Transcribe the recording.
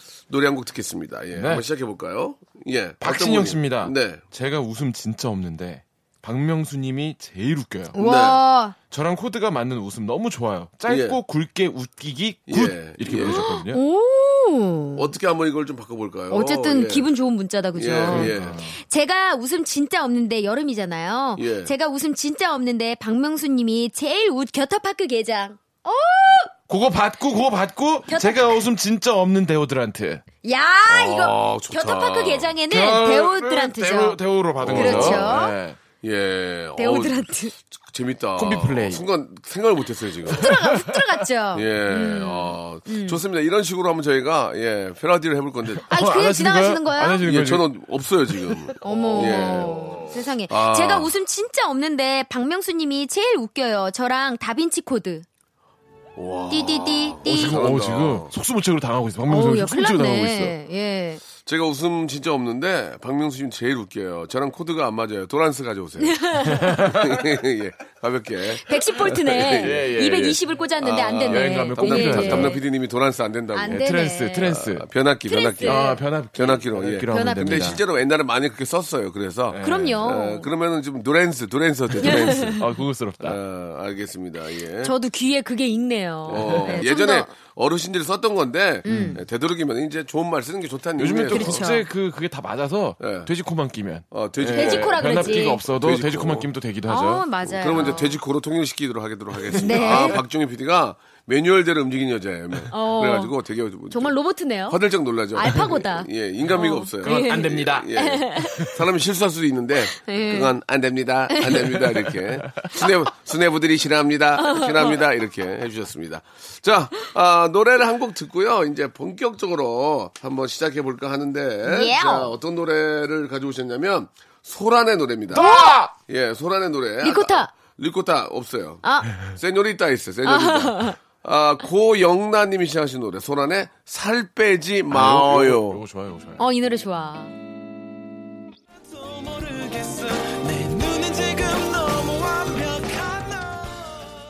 노래 한 곡 듣겠습니다. 예, 한번 시작해 볼까요? 예, 네. 박신영 어떤 분이- 씨입니다. 네, 제가 웃음 진짜 없는데 박명수님이 제일 웃겨요. 음. 와. 네. 저랑 코드가 맞는 웃음 너무 좋아요. 짧고 예. 굵게 웃기기 굿 예, 이렇게 예. 보내셨거든요. 음. 오. 어떻게 한번 이걸 좀 바꿔볼까요? 어쨌든 예. 기분 좋은 문자다 그죠? 예, 예. 음. 제가 웃음 진짜 없는데 여름이잖아요. 예. 제가 웃음 진짜 없는데 박명수님이 제일 웃 겨터파크 개장. 그거 받고 그거 받고 제가 웃음 진짜 없는 대우들한테 야 이거 좋다. 겨터파크 개장에는 대우를 대우들한테죠. 대우, 대우로 받은 네, 그렇죠. 거죠. 네. 예. 어우, 대우들한테 재밌다. 콤비 플레이. 순간 생각을 못했어요 지금. 아, 훅 들어갔죠. 예, 아, 좋습니다. 이런 식으로 하면 저희가 예 페라디를 해볼 건데 아 어, 안 그냥 하시는 지나가시는 안 거예요? 하시는 예, 거예요? 지금? 저는 없어요 지금. 어머 예. 세상에 아. 제가 웃음 진짜 없는데 박명수님이 제일 웃겨요. 저랑 다빈치 코드. 와. 띠띠띠 어, 띠. 지금, 어, 지금 속수무책으로 당하고 있어. 어우, 박명수 야, 큰일 속수무책으로 당하고 있어. 났네. 예. 제가 웃음 진짜 없는데 박명수 님 제일 웃겨요. 저랑 코드가 안 맞아요. 도란스 가져오세요. 예, 가볍게. 110볼트네. 예, 예. 220을 꽂았는데 안 되네. 여행 가면 꼭 담당, 예, 예. 담당 PD님이 도란스 안 된다고. 예. 안 네, 되네. 네. 트랜스, 트랜스. 아, 변압기, 변압기. 트랜스. 아, 변압 변압기로, 예. 변압기로 하면 변압기. 됩니다. 근데 실제로 옛날에 많이 그렇게 썼어요. 그래서. 그럼요. 어, 그러면은 지금 노랜스, 도랜스 어때요? 도랜스. 아, 구글스럽다. 어, 알겠습니다. 예. 저도 귀에 그게 익네요. 어, 네, 좀 예전에 더- 음. 어르신들이 썼던 건데 예, 되도록이면 이제 좋은 말 쓰는 게 좋다는 요즘에 또 의미에서. 그렇죠. 국제 그 그게 다 맞아서 예. 돼지코만 끼면 어, 돼지 예, 돼지코라 그러지. 변압기가 없어도 돼지코. 돼지코만 끼면 또 되기도 하죠. 어, 맞아요. 네. 그러면 이제 돼지코로 통일시키도록 하도록 하겠습니다. 네. 아, 박종희 PD가 매뉴얼대로 움직이는 여자예요. 어. 그래가지고 되게 좀 정말 로봇이네요. 화들짝 놀라죠. 알파고다. 예, 인간미가 어. 없어요. 그건 안 됩니다. 예. 사람이 실수할 수도 있는데 예. 그건 안 됩니다. 안 됩니다. 이렇게 수뇌부, 수뇌부들이 싫어합니다. 싫어합니다. 이렇게 해주셨습니다. 자 아, 노래를 한 곡 듣고요. 이제 본격적으로 한번 시작해 볼까 하는데 예. 자, 어떤 노래를 가져오셨냐면 소란의 노래입니다. 아! 예, 소란의 노래. 리코타. 아까- 리코타 없어요. 아, 세뇨리따 있어, 세뇨리따. 아, 고영란님이 시작하신 노래, 소란의 살 빼지 마요. 이거 좋아요, 이거 좋아요. 어, 이 노래 좋아. 또 모르겠어 내 눈은 지금 너무 완벽한 너